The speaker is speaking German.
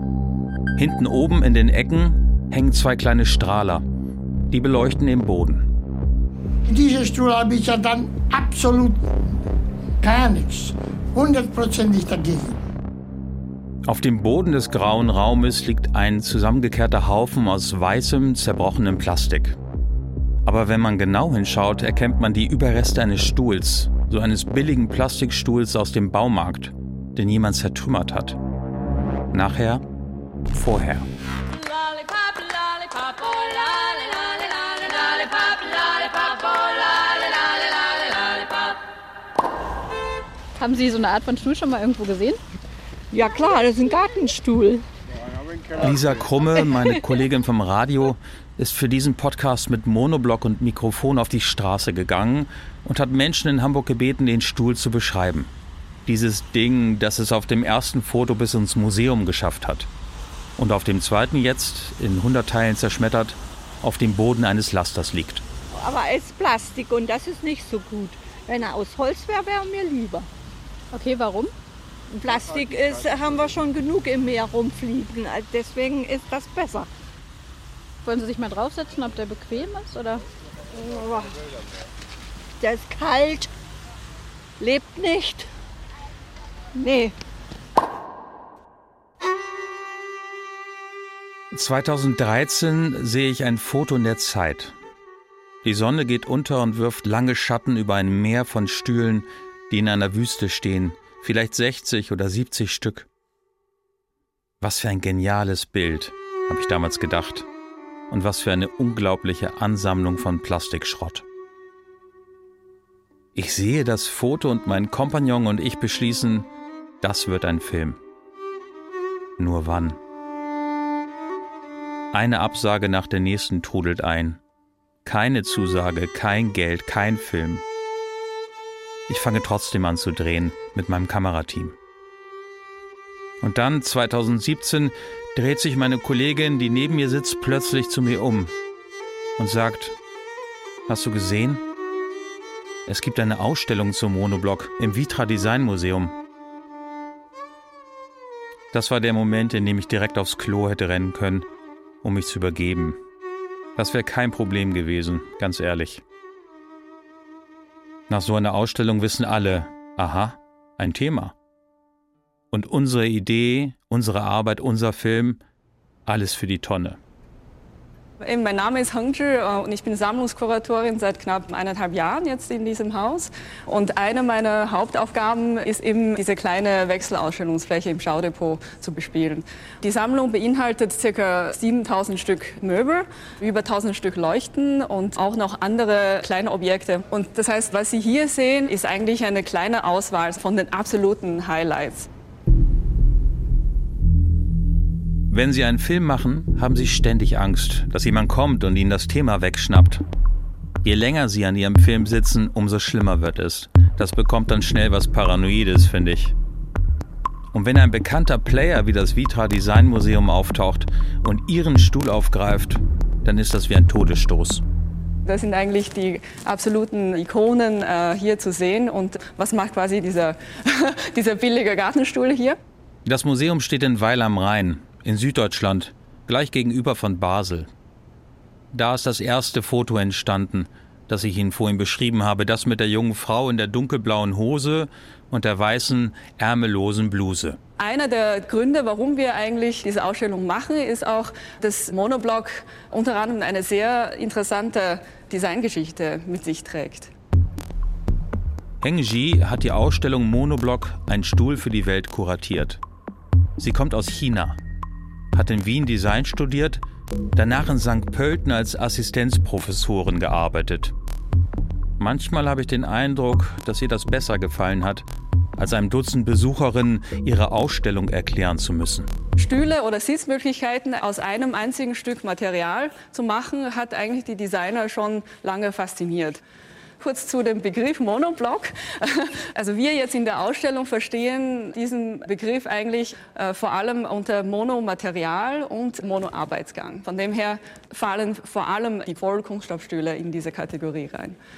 Hinten oben in den Ecken hängen zwei kleine Strahler. Die beleuchten den Boden. In diesem Stuhl habe ich ja dann absolut gar nichts. Hundertprozentig dagegen. Auf dem Boden des grauen Raumes liegt ein zusammengekehrter Haufen aus weißem, zerbrochenem Plastik. Aber wenn man genau hinschaut, erkennt man die Überreste eines Stuhls, so eines billigen Plastikstuhls aus dem Baumarkt, den jemand zertrümmert hat. Nachher vorher. Haben Sie so eine Art von Stuhl schon mal irgendwo gesehen? Ja klar, das ist ein Gartenstuhl. Lisa Krumme, meine Kollegin vom Radio, ist für diesen Podcast mit Monoblock und Mikrofon auf die Straße gegangen und hat Menschen in Hamburg gebeten, den Stuhl zu beschreiben. Dieses Ding, das es auf dem ersten Foto bis ins Museum geschafft hat und auf dem zweiten jetzt, in 100 Teilen zerschmettert, auf dem Boden eines Lasters liegt. Aber es ist Plastik und das ist nicht so gut. Wenn er aus Holz wäre, wäre mir lieber. Okay, warum? Plastik ist, haben wir schon genug im Meer rumfliegen. Deswegen ist das besser. Wollen Sie sich mal draufsetzen, ob der bequem ist? Oder? Der ist kalt, lebt nicht. Nee, 2013 sehe ich ein Foto in der Zeit. Die Sonne geht unter und wirft lange Schatten über ein Meer von Stühlen, die in einer Wüste stehen, vielleicht 60 oder 70 Stück. Was für ein geniales Bild, habe ich damals gedacht. Und was für eine unglaubliche Ansammlung von Plastikschrott. Ich sehe das Foto und mein Kompagnon und ich beschließen, das wird ein Film. Nur wann? Eine Absage nach der nächsten trudelt ein. Keine Zusage, kein Geld, kein Film. Ich fange trotzdem an zu drehen mit meinem Kamerateam. Und dann, 2017, dreht sich meine Kollegin, die neben mir sitzt, plötzlich zu mir um und sagt, hast du gesehen? Es gibt eine Ausstellung zum Monoblock im Vitra Design Museum. Das war der Moment, in dem ich direkt aufs Klo hätte rennen können, um mich zu übergeben. Das wäre kein Problem gewesen, ganz ehrlich. Nach so einer Ausstellung wissen alle, aha, ein Thema. Und unsere Idee, unsere Arbeit, unser Film, alles für die Tonne. Mein Name ist Heng Zhi äh, und ich bin Sammlungskuratorin seit knapp eineinhalb Jahren jetzt in diesem Haus. Und eine meiner Hauptaufgaben ist eben, diese kleine Wechselausstellungsfläche im Schaudepot zu bespielen. Die Sammlung beinhaltet ca. 7000 Stück Möbel, über 1000 Stück Leuchten und auch noch andere kleine Objekte. Und das heißt, was Sie hier sehen, ist eigentlich eine kleine Auswahl von den absoluten Highlights. Wenn Sie einen Film machen, haben Sie ständig Angst, dass jemand kommt und Ihnen das Thema wegschnappt. Je länger Sie an Ihrem Film sitzen, umso schlimmer wird es. Das bekommt dann schnell was Paranoides, finde ich. Und wenn ein bekannter Player wie das Vitra Design Museum auftaucht und Ihren Stuhl aufgreift, dann ist das wie ein Todesstoß. Das sind eigentlich die absoluten Ikonen äh, hier zu sehen. Und was macht quasi dieser, dieser billige Gartenstuhl hier? Das Museum steht in Weil am Rhein, in Süddeutschland, gleich gegenüber von Basel. Da ist das erste Foto entstanden, das ich Ihnen vorhin beschrieben habe, das mit der jungen Frau in der dunkelblauen Hose und der weißen, ärmellosen Bluse. Einer der Gründe, warum wir eigentlich diese Ausstellung machen, ist auch, dass Monoblock unter anderem eine sehr interessante Designgeschichte mit sich trägt. Heng Ji hat die Ausstellung Monoblock Ein Stuhl für die Welt kuratiert. Sie kommt aus China hat in Wien Design studiert, danach in St. Pölten als Assistenzprofessorin gearbeitet. Manchmal habe ich den Eindruck, dass ihr das besser gefallen hat, als einem Dutzend Besucherinnen ihre Ausstellung erklären zu müssen. Stühle oder Sitzmöglichkeiten aus einem einzigen Stück Material zu machen, hat eigentlich die Designer schon lange fasziniert. Kurz zu dem Begriff Monoblock. Also wir jetzt in der Ausstellung verstehen diesen Begriff eigentlich äh, vor allem unter Monomaterial und Monoarbeitsgang. Von dem her fallen vor allem die Vollkunststoffstühle in diese Kategorie rein.